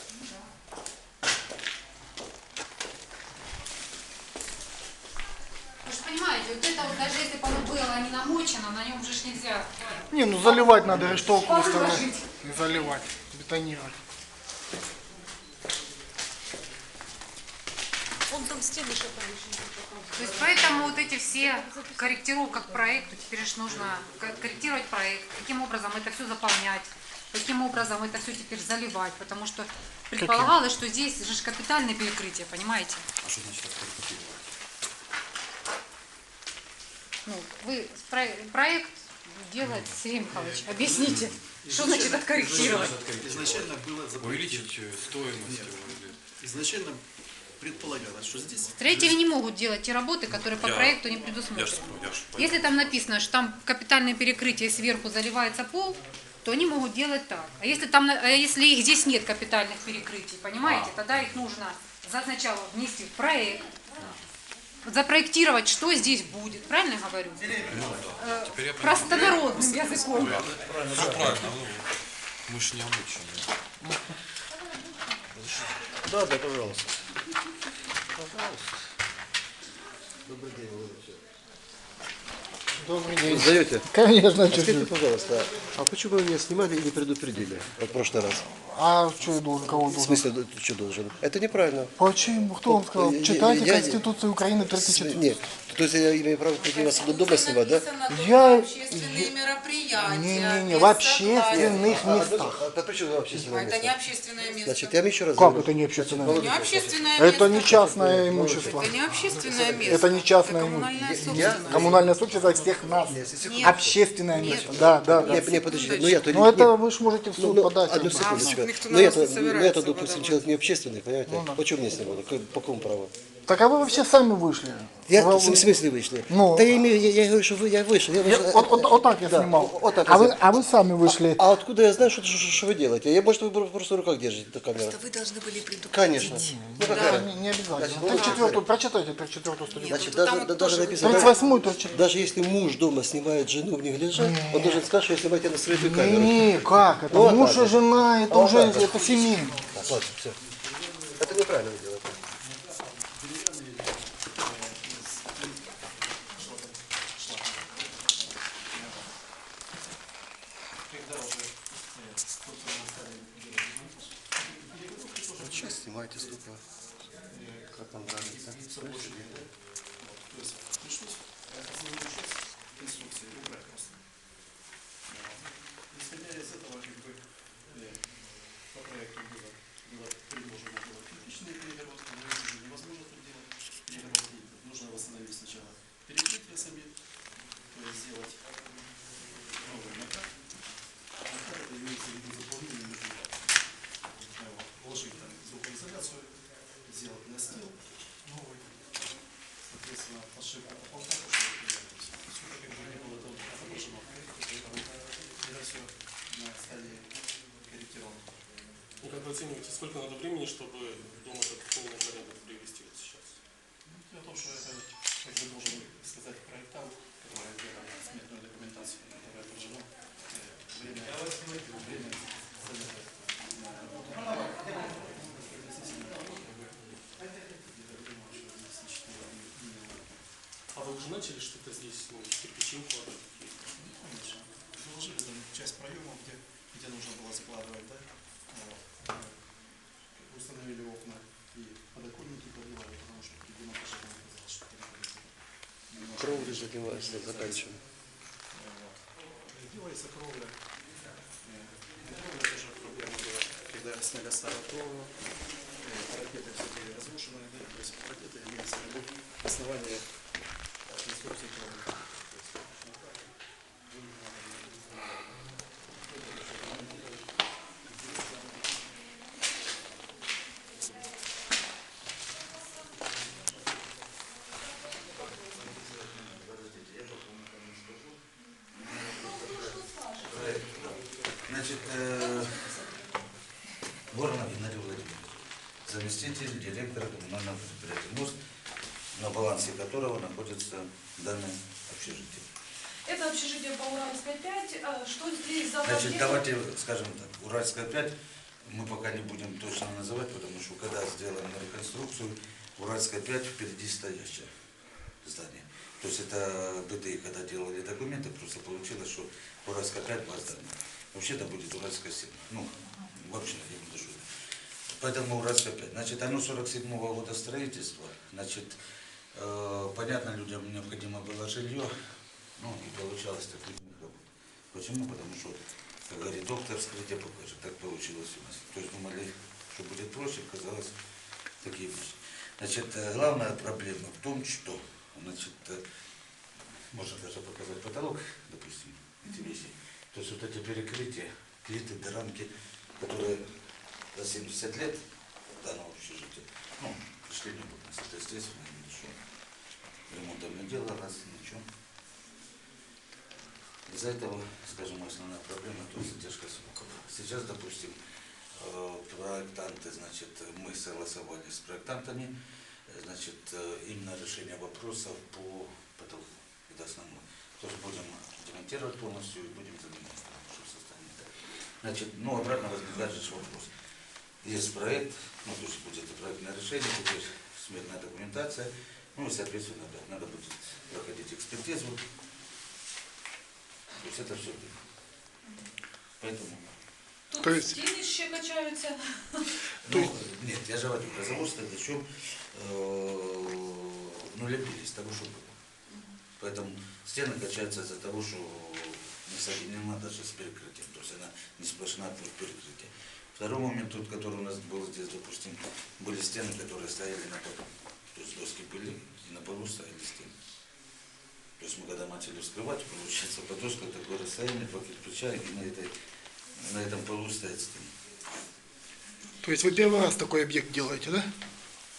Вы же понимаете, вот это вот даже если бы оно было не намочено, на нем же ж нельзя. Не, ну заливать надо, Полы выставлять. заливать, бетонировать. Он там стены повыше. То есть поэтому вот эти все корректировка к проекту, теперь же нужно ко- корректировать проект, каким образом это все заполнять, каким образом это все теперь заливать, потому что предполагалось, что здесь же ж капитальное перекрытие, понимаете? А что значит откорректировать? Ну, вы про- проект делает Сергей Михайлович, объясните, что значит откорректировать? Изначально было Увеличить стоимость. Изначально предполагалось, что здесь Строители не могут делать те работы, которые по Я- проекту не предусмотрены. я. Если там написано, что там капитальное перекрытие сверху заливается пол, то они могут делать так. А если там, а если их здесь нет капитальных перекрытий, понимаете, тогда их нужно за сначала внести в проект, запроектировать, что здесь будет. Правильно я говорю? Э, Теперь я. Простонародным языком. Все правильно, ну, мы ж не обучены. Да, да, пожалуйста. Пожалуйста. Добрый день, Володя. Добрый день. Сдаете? Конечно, А скажите, пожалуйста, а почему вы меня снимали и не предупредили, в прошлый раз? А что я должен, кого В должен? смысле, ты что должен? Это неправильно. Почему? Кто вам сказал? Я- Читайте я- Конституцию Украины 34. Нет, то есть я имею право прийти вас до дома снимать, да? Я- Общественные мероприятия. Не-не-не, без в общественных местах. А, а почему общественное Это не место? общественное место. Значит, я вам еще раз Как это не общественное не место? общественное Это не место. частное имущество. Это не общественное место. Это не частное Это коммунальная имущество. собственность. Коммунальная собственность всех нас. Общественное место. Да, да. Не, не, подожди, ну я-то Ну не- это вы ж можете в суд Ну, подать. одну это. секундочку. Ну не ну, собирается допустим, человек не общественный, понимаете? Ну Почему мне? Как- По какому праву? Так а вы вообще сами вышли. Я Вы- в смысле вышли? Ну. да я, имею, я, я говорю, что вы, я вышел. Я Я- вышел. вот, вот- вот так я Да, снимал. вот так а, я вы, а вы сами вышли. А откуда я знаю, что, что, что вы делаете? Я, может, вы просто в руках держите эту камеру? Вы должны были предупредить. Конечно. Ну, какая? Не, не обязательно. Значит, вот четвертую, прочитайте 34 статью. Значит, ну, даже, там да- даже тоже написано, 38 34. даже если муж дома снимает жену в неглиже, он должен сказать, что я снимаю тебя на скрытую камеру. Не, как? Это Вот муж и жена, это уже это семейно. Так, ладно, все. Это неправильно вы делаете. Деревянные э, из шлака. шлака. Когда уже э, собственно, стали делать перегрузки, тоже Сейчас снимайте столько, как вам нравится. То есть пришлось озвучить инструкции, убрать просто. Исходя из этого, как бы, э, по проекту было, было предложено было кирпичные перегородки, но это уже невозможно так делать. Перегородки нужно восстановить сначала перекрытие сами, то есть сделать новый накат. Накат это имеется в виду заполнение между вот, положить там звукоизоляцию, сделать настил новый, соответственно, подшивка потолка, все как бы не было там заброшено, поэтому это все на стадии корректировки. Ну, как вы оцениваете, сколько надо времени, чтобы дом этот в полный порядок привести вот сейчас? В том, что это как бы должен сказать проектант, который делал сметную документацию, которая отражена э, время, время. А вы уже начали что-то здесь, ну, кирпичи укладывать? Ну, конечно. Заложили там часть проемов, где, где нужно было закладывать, да? Вот. Установили окна и подоконники подливали, потому что при демонтаже нам казалось, что немножко- Кровли занимаются, заканчиваем. Делается кровля. Э, Кровля тоже проблема была, когда сняли старую кровлю, э, парапеты все были разрушены, то есть парапеты имеется в виду основание э, конструкции кровли. Значит, э, Воронов Геннадий Владимирович, заместитель директора коммунального предприятия МОСТ, на балансе которого находится данное общежитие. Это общежитие по Уральской 5. А Что здесь за Значит, давайте скажем так, Уральская 5 мы пока не будем точно называть, потому что когда сделаем реконструкцию, Уральская 5 впереди стоящее здание. То есть это БТИ, когда делали документы, просто получилось, что Уральская 5 два здания. Вообще-то будет Уральская 7. Ну, вообще, я не душу. Поэтому Уральская 5. Значит, оно 47-го года строительства. Значит, э, понятно, людям необходимо было жилье. Ну, и получалось так. Почему? Потому что, как говорит доктор, вскрытие покажет. Так получилось у нас. То есть думали, что будет проще, казалось, такие вещи. Значит, э, главная проблема в том, что, значит, э, можно даже показать потолок, допустим, эти вещи. То есть вот эти перекрытия, плиты, дранки, которые за 70 лет данного общежития, ну, пришли непутность, это естественно, ничего. Ремонтом не дело, раз, ничего. Из-за этого, скажем, основная проблема, то есть задержка сроков. Сейчас, допустим, э, проектанты, значит, мы согласовали с проектантами, значит, э, именно решение вопросов по потолку, это основное. Тоже будем демонтировать полностью и будем так. Значит, ну, обратно возникает же вопрос. Есть проект, ну, то есть будет проектное решение, теперь сметная документация, ну, и, соответственно, да, надо будет проходить экспертизу, то есть это все. Поэтому, Тут То есть- стены еще качаются. ну, нет, я же говорю, разговор стоит о чем, ну, лепились того, что было. Поэтому стены качаются из-за того, что не соединена даже с перекрытием, то есть она не сплошная под перекрытие. Второй момент, тот, который у нас был здесь, допустим, были стены, которые стояли на полу. То есть доски были, и на полу стояли стены. То есть мы когда начали вскрывать, получается, по доскам такое расстояние, по кирпича, и на, этой, на этом полу стоит стена. То есть вы первый раз такой объект делаете, да?